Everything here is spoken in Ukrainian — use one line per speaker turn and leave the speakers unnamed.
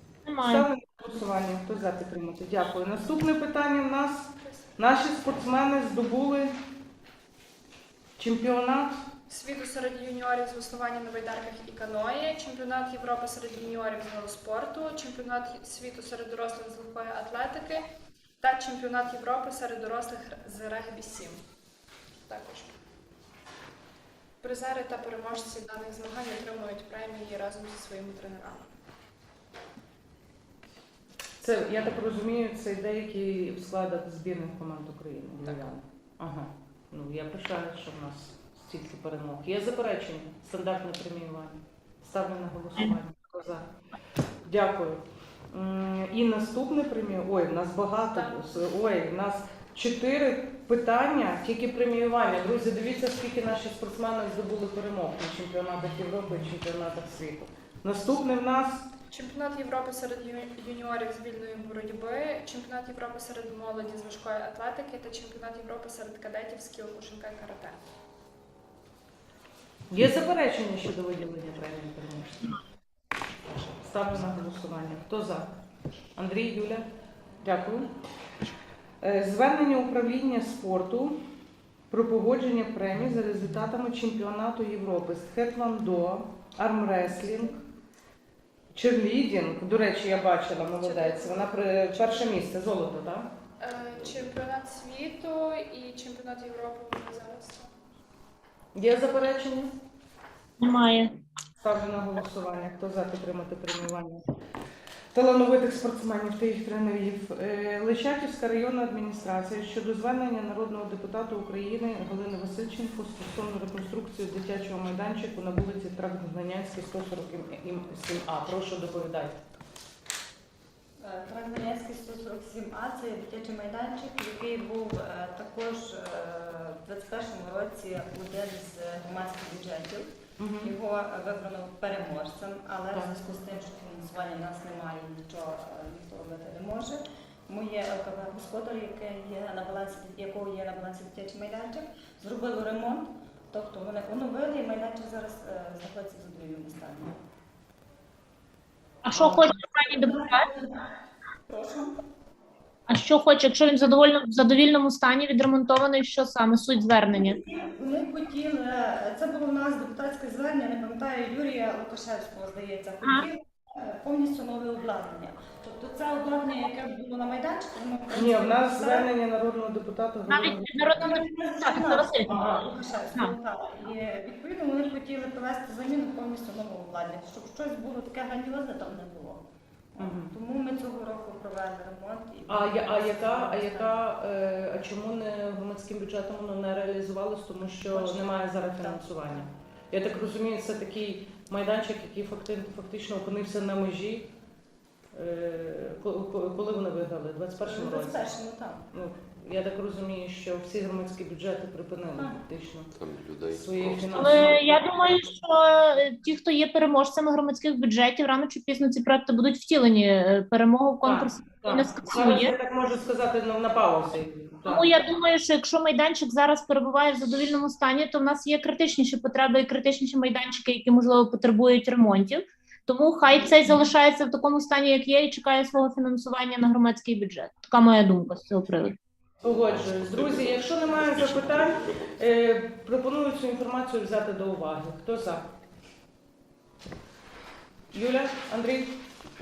Немає.
Ставлю на голосування. Хто за підтримати? Дякую. Наступне питання в нас. Наші спортсмени здобули чемпіонат.
Світу серед юніорів з веслування на байдарках і каної, чемпіонат Європи серед юніорів з велоспорту, чемпіонат світу серед дорослих з легкої атлетики та чемпіонат Європи серед дорослих з регбі 7. Також. Призери та переможці даних змагань отримують премії разом зі своїми тренерами.
Це, я так розумію, це деякі в складах збірних команд України.
Так.
Ага. Ну, я пишаю, що в нас стільки перемог. Є заперечення? Стандартне преміювання. Ставлю на голосування. За? Дякую. І наступне премію. Ой, в нас багато.
Так.
Ой, в нас чотири питання, тільки преміювання. Друзі, дивіться, скільки наші спортсмени здобули перемог на чемпіонатах Європи і чемпіонатах світу. Наступне в нас
Чемпіонат Європи серед юніорів з вільної боротьби, чемпіонат Європи серед молоді з важкої атлетики та чемпіонат Європи серед кадетів з кіокушинка і карате.
Є заперечення щодо виділення премії переможців? Ставлю на голосування. Хто за? Андрій, Юля? Дякую. Е, Звернення управління спорту про погодження премій за результатами чемпіонату Європи з хетландо, армреслінг, черлідінг. До речі, я бачила, молодець. Вона при перше місце, золото, так?
Е, Чемпіонат світу і чемпіонат Європи вони зараз.
Є заперечення?
Немає.
Ставлю на голосування. Хто за підтримати преміювання? Талановитих спортсменів та їх тренерів. Е, районна адміністрація щодо звернення народного депутата України Галини Васильченко стосовно реконструкції дитячого майданчику на вулиці Тракгнанянській, 147А. Прошу доповідайте.
Трансдонецький 147А це дитячий майданчик, який був е, також е, в 21-му році один з громадських бюджетів. Його вибрано переможцем, але в зв'язку з тим, що фінансування в нас немає, нічого е, ніхто робити не може. Тому є ЛКБ господар, яке є на балансі, якого є на балансі дитячий майданчик, зробили ремонт, тобто вони оновили і майданчик зараз е, знаходиться в задовільному стані.
А що хоче пані депутат?
Прошу.
А що хоче, якщо він в задовольно- в задовільному стані відремонтований, що саме суть звернення?
Вони хотіли, це було в нас депутатське звернення, не пам'ятаю, Юрія Лукашевського, здається,
Ага.
хотіли е, повністю нове обладнання. Тобто це обладнання, яке було на майданчику, воно
Ні, в нас звернення народного депутата
Навіть від народного депутата
Лукашевського, так. І відповідно вони хотіли провести заміну повністю нового обладнання, щоб щось було таке грандіозне, там не було.
Мгм.
Тому ми цього року провели ремонт. І
А, я- а яка, а яка, е, а чому не громадським бюджетом воно не реалізувалось, тому що
Точно.
немає зараз
Так.
фінансування? Я так розумію, це такий майданчик, який факти- фактично опинився на межі. Е, ко- ко- Коли вони виграли? У 21-му році?
21-му, так.
Ну, я так розумію, що всі громадські бюджети припинили фактично
Там людей
свої
просто.
фінансові.
Але я думаю, що е, ті, хто є переможцями громадських бюджетів, рано чи пізно ці проекти будуть втілені. Е, Перемогу в конкурсі
Так,
не
Зараз
скасує.
я так можу сказати на, на паузі. Так.
Тому я думаю, що якщо майданчик зараз перебуває в задовільному стані, то в нас є критичніші потреби і критичніші майданчики, які можливо потребують ремонтів. Тому хай цей залишається в такому стані, як є, і чекає свого фінансування на громадський бюджет. Така моя думка з цього приводу.
Погоджуюсь. Друзі, якщо немає запитань, е, пропоную цю інформацію взяти до уваги. Хто за? Юля, Андрій?